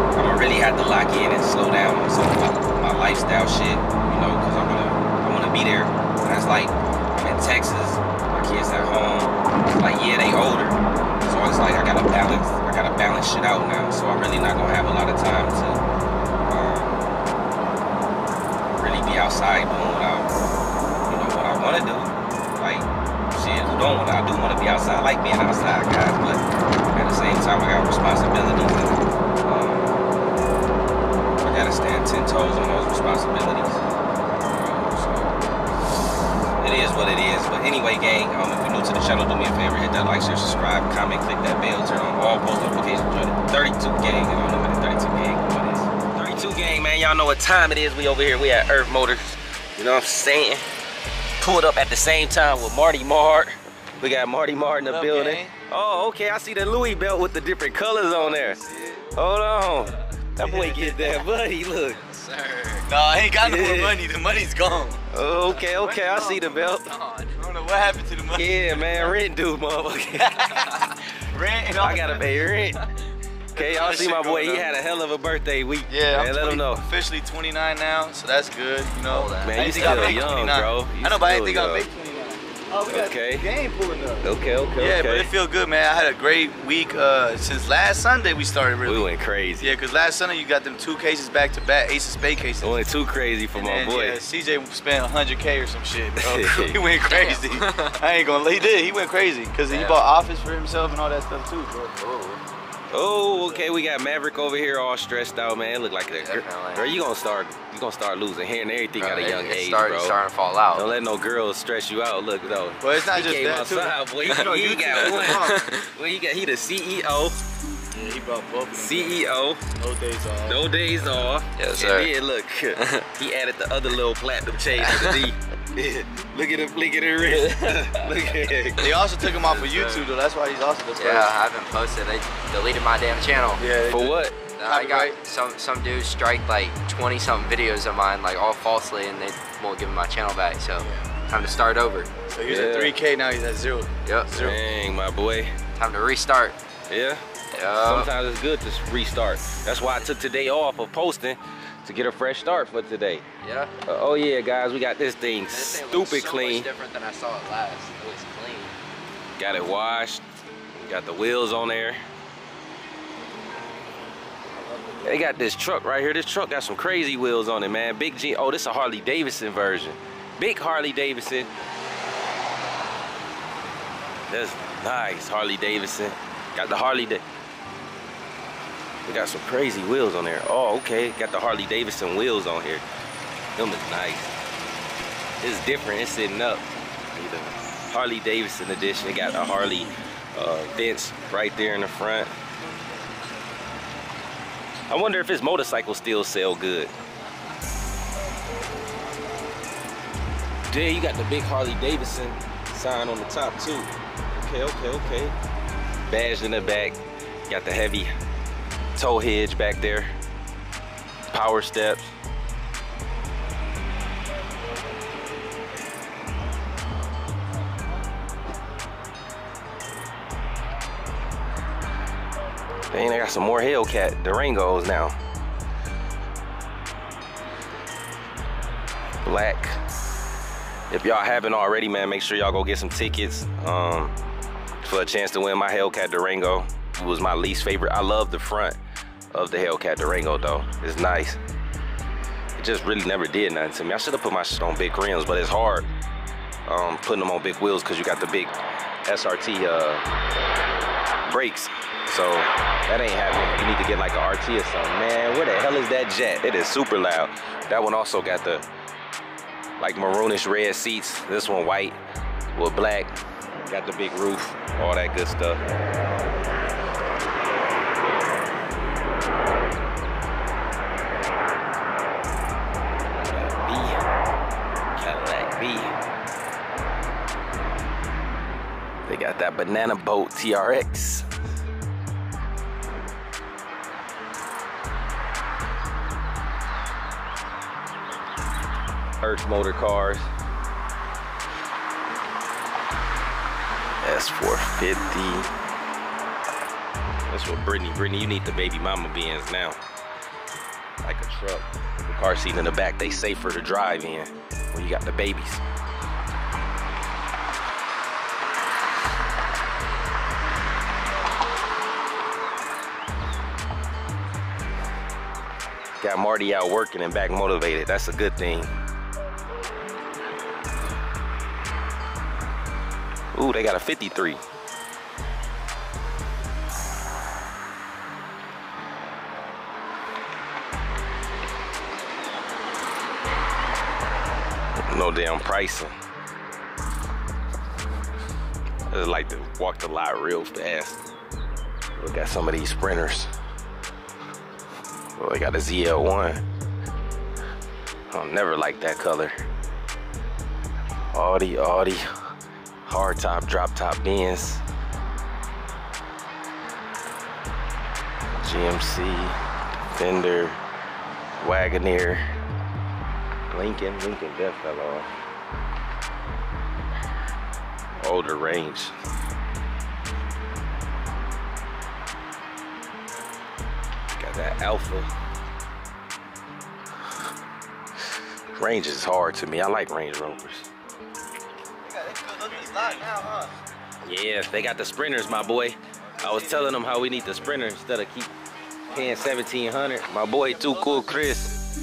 I'm gonna really have to lock in and slow down on some of my, my lifestyle shit, you know, cause I wanna I wanna be there. And That's like in Texas, my kids at home. It's like yeah, they older, so it's like I gotta balance. I gotta balance shit out now. So I'm really not gonna have a lot of time to um, really be outside doing what I, you know, what I want to do. Like, shit, want to? I do want to be outside. I like being outside, guys, but at the same time, I got responsibilities. And, um, I gotta stand ten toes on those responsibilities. It is what it is. But anyway, gang, um, if you're new to the channel, do me a favor, hit that like, share, subscribe, comment, click that bell, turn on all post notifications. Join the 32 gang. I don't know what the 32 gang what is. 32 gang, man. Y'all know what time it is. We over here. We at Earth Motors. You know what I'm saying? Pulled up at the same time with Marty Mart. We got Marty Mart in the up, building. gang? Oh, okay. I see the Louis belt with the different colors on there. Hold on. That boy get that buddy. Look. Sir. No, I ain't got no Yeah. more money. The money's gone. Okay, okay. I see the belt. I don't know what happened to the money. Yeah, man. Rent due, motherfucker. Rent and all I gotta pay rent. Okay, y'all see my boy. He up. had a hell of a birthday week. Yeah, man, I'm let him know. officially 29 now, so that's good. You know, Man, I you still young, 29. bro. You I know, but I didn't think I'd make 29. Oh, we got Okay. the game pulling up. Okay, okay, Yeah, okay. but it feel good, man. I had a great week uh, since last Sunday. We started really. we went crazy. Yeah, cause last Sunday you got them two cases back to back, Ace of Spade cases. It went too crazy for And my then, boy. Yeah, CJ spent 100k or some shit. Bro. he went crazy. I ain't gonna. He did. He went crazy because he bought office for himself and all that stuff too, bro. Oh, Oh, okay. We got Maverick over here, all stressed out, man. Look like a girl. Definitely. Girl, you gonna start. You gonna start losing hair and everything at a young age, start- bro. starting to fall out. Don't let no girls stress you out. Look though. Well, it's not he just came that, too. outside, boy. He, he you got too. one. well, he got he the CEO. Yeah, he brought both. CEO. No days off. No days off. Yes, and sir. then look, he added the other little platinum chain to the D. look at him flicking the wrist. look at it. They also took him off of YouTube though. That's why he's also the first. Yeah, I haven't posted. They deleted my damn channel. Yeah. they For did. what? I got Copyright? some some dudes strike like 20 something videos of mine, like all falsely, and they won't give me my channel back. So time to start over. So he was Yeah. at 3K. Now he's at zero. Yep. Zero. Dang, my boy. Time to restart. Yeah. Yep. Sometimes it's good to restart. That's why I took today off of posting to get a fresh start for today. Yeah. Uh, oh yeah, guys, we got this thing This thing stupid so clean. Much different than I saw it last. It looks clean. Got it washed. Got the wheels on there. They got this truck right here. This truck got some crazy wheels on it, man. Big G. Oh, this is a Harley Davidson version. Big Harley Davidson. That's nice, Harley Davidson. Got the Harley. Da- we got some crazy wheels on there. Oh, okay. Got the Harley Davidson wheels on here. Them is nice. It's different. It's sitting up. Harley Davidson edition. They got the Harley uh, vents right there in the front. I wonder if his motorcycle still sell good. Yeah, you got the big Harley Davidson sign on the top too. Okay, okay, okay. Badged in the back. Got the heavy tow hitch back there. Power steps. Dang, I got some more Hellcat Durangos now. Black. if y'all haven't already, man, make sure y'all go get some tickets um, for a chance to win my Hellcat Durango. It was my least favorite. I love the front of the Hellcat Durango though. It's nice. It just really never did nothing to me. I should have put my shit on big rims, but it's hard um, putting them on big wheels because you got the big SRT uh, brakes. So that ain't happening. You need to get like an RT or something. Man, where the hell is that jet? It is super loud. That one also got the like maroonish red seats. This one white with black. Got the big roof, all that good stuff. They got that banana boat TRX. Hertz motor cars. S450. That's what Brittany, Brittany, you need the baby mama Benz now. Like a truck. The car seat in the back, they safer to drive in when you got the babies. Got Marty out working and back motivated. That's a good thing. Ooh, they got a 53. No damn pricing. I just like to walk the lot real fast. Look at some of these sprinters. Oh, they got a ZL1. I'll never like that color. Audi, Audi, hard top, drop top Benz. GMC, Fender, Wagoneer, Lincoln, Lincoln that fell off. Older range. That Alpha. Range is hard to me. I like Range Rovers. Yeah, they got the sprinters, my boy. I was telling them how we need the sprinter instead of keep paying 1700 My boy, too cool, Chris.